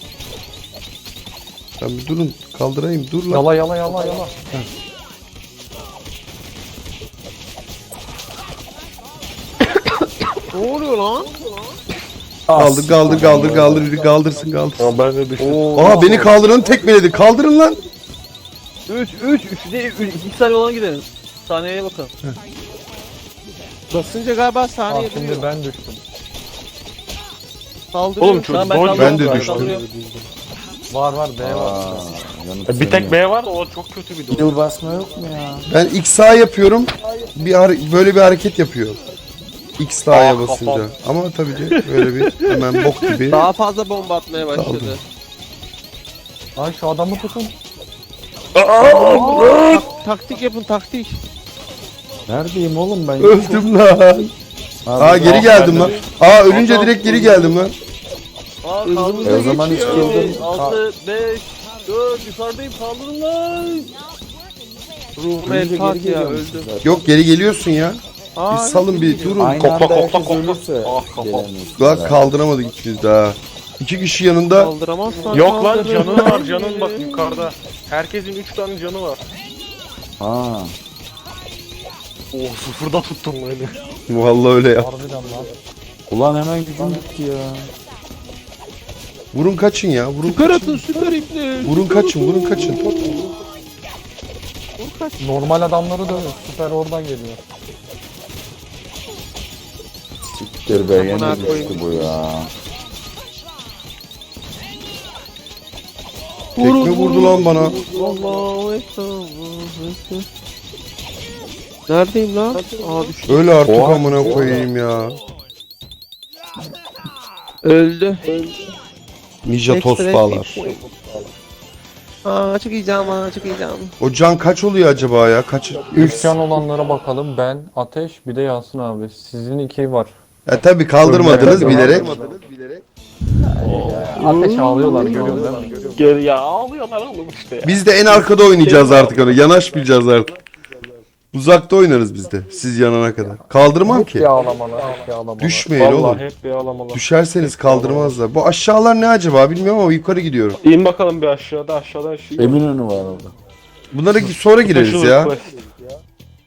Sen bir durun. Kaldırayım. Dur lan. Yala yala yala yala. Ne oluyor lan? Kaldır kaldır kaldır kaldır. Biri kaldırsın kaldırsın. Ama ben de düştüm. Aa beni kaldıranı tekmeledi. Kaldırın lan. 3 3 3 değil 2 saniye olan gidelim. Saniyeye bakın. Basınca galiba saniye şimdi duruyor. ben düştüm. Saldırıyor. Oğlum çocuk Tamam, ben de düştüm. Var var B var. Aa, yanıp Bir tek. B var da o çok kötü bir dodge. Yıl basma yok mu ya? Ben X sağ yapıyorum. Bir böyle bir hareket yapıyor. X sağa Ah, basınca. kafam. Ama tabii ki böyle bir hemen bok gibi. Daha fazla bomba atmaya başladı. Ay şu adamı tutun. Tak- taktik yapın taktik. Neredeyim oğlum ben? Öldüm lan. Aa geri geldim lan. Aa ölünce direkt geri geldim lan. Aa Hızımız kaldırın. E o zaman hiç kıldım. 6 5 4 yukarıdayım kaldırın lan. Ruhum el ya öldüm. Yok geri geliyorsun ya. Aa, Bir salın bir durun. Aynı Kokla, anda kokla, herkes kokla. ölürse Ah, kafam. ya. kaldıramadık ikimiz daha. İki kişi yanında. Kaldıramazsan Yok lan kaldırırım. canın var canın bak yukarıda. Herkesin 3 tane canı var. Ha. Oh sıfırda tuttum beni. Vallahi öyle ya. Harbiden lan. Ulan hemen gücüm gitti ya. Vurun kaçın ya. Vurun Süper kaçın. atın süper ipli. Vurun kaçın. Vurun kaçın. Normal adamları dövün. Süper oradan geliyor. Siktir be düştü koyayım. bu ya. Tekme vurdu lan bana. Allahu ekber. Allahu ekber. Neredeyim lan? Aa düştüm. Öyle artık Oha. amına koyayım ya. Öldü. Ninja tost bağlar. Aa çok heyecanlı aa çok heyecanlı. O can kaç oluyor acaba ya? Kaç? İlk can olanlara bakalım. Ben, Ateş, bir de Yasin abi. Sizin iki var. Ya tabii kaldırmadınız Öyle. bilerek. Ateş ağlıyorlar mi? Geri ya ağlıyorlar oğlum işte ya. Biz de en arkada oynayacağız artık onu. Yanaşmayacağız artık. Uzakta oynarız biz de. Siz yanana kadar. Kaldırmam Hep ki. bir ağlamalar, hep bir ağlamalar. Düşmeyin Vallahi oğlum. hep bir ağlamalar. Düşerseniz kaldırmazlar. Bu aşağılar ne acaba bilmiyorum ama yukarı gidiyorum. İn bakalım bir aşağıda aşağıdan şu. Eminönü var orada. Bunlara sonra gireriz ya. Sonra